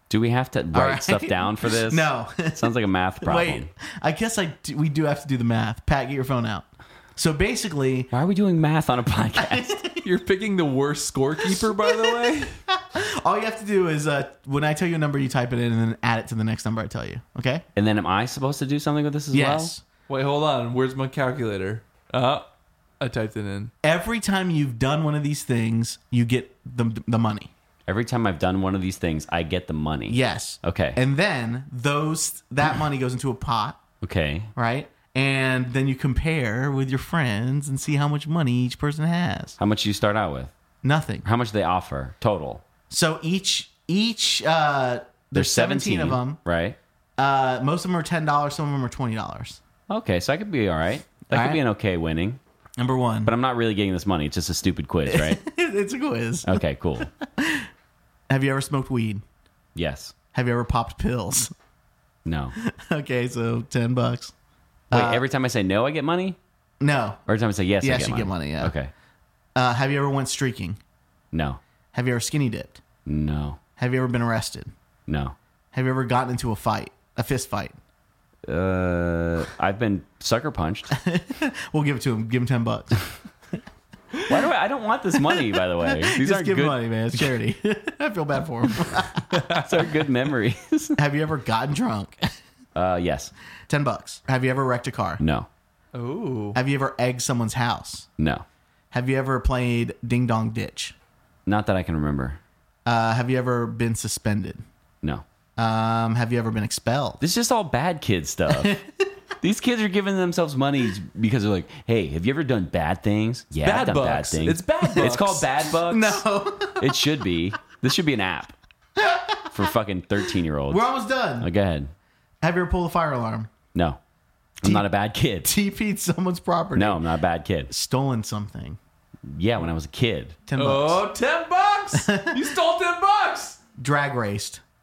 Do we have to write right. stuff down for this? No. Sounds like a math problem. Wait, I guess I do, we do have to do the math. Pat, get your phone out. So basically, Why are we doing math on a podcast? You're picking the worst scorekeeper, by the way. all you have to do is uh, when I tell you a number, you type it in and then add it to the next number I tell you. Okay? and then am I supposed to do something with this as Yes. Wait, hold on. Where's my calculator? Uh, I typed it in. Every time you've done one of these things, you get the, the money. well? Every time I've done one of these things, I get the money. Yes. Okay. And then those that money goes into a pot, okay. right? And then you compare with your friends and see how much money each person has. How much do you start out with? Nothing. How much do they offer total? So each each uh there's 17, of them. Right. Uh most of them are $10, some of them are $20. Okay, so I could be all right. That All could right. be an okay winning, Number 1. but I'm not really getting this money. It's just a stupid quiz, right? it's a quiz. okay, cool. Have you ever smoked weed? Yes. Have you ever popped pills? No. Wait, okay, so 10 bucks. every time I say no, I get money? No. Or every time I say yes, I Uh, Yes, get you money? get money, yeah. Okay. Uh, have you ever went streaking? No. Have you ever skinny dipped? No. Have you ever been arrested? No. Have you ever gotten into a fight, a fist fight? Uh, I've been sucker punched. We'll give it to him. Give him ten bucks. Why do I? I don't want this money. By the way, these Just aren't give good. him money, man. It's charity. I feel bad for him. These are good memories. Have you ever gotten drunk? Uh, yes. ten bucks. Have you ever wrecked a car? No. Oh. Have you ever egged someone's house? No. Have you ever played ding dong ditch? Not that I can remember. Uh, have you ever been suspended? No. Um, have you ever been expelled? This is just all bad kid stuff. These kids are giving themselves money because they're like, "Hey, have you ever done bad things? Yeah, I've Bad done bad Bucks. things. It's Bad It's Bucks. called Bad Bucks. No, it should be. This should be an app for fucking thirteen-year-olds. We're almost done. Oh, go ahead. Have you ever pulled a fire alarm? No, I'm not a bad kid. TP'd someone's property? No, I'm not a bad kid. Stolen something? Yeah, when I was a kid, Ten bucks. Oh, 10 bucks. You stole 10 bucks. Drag raced?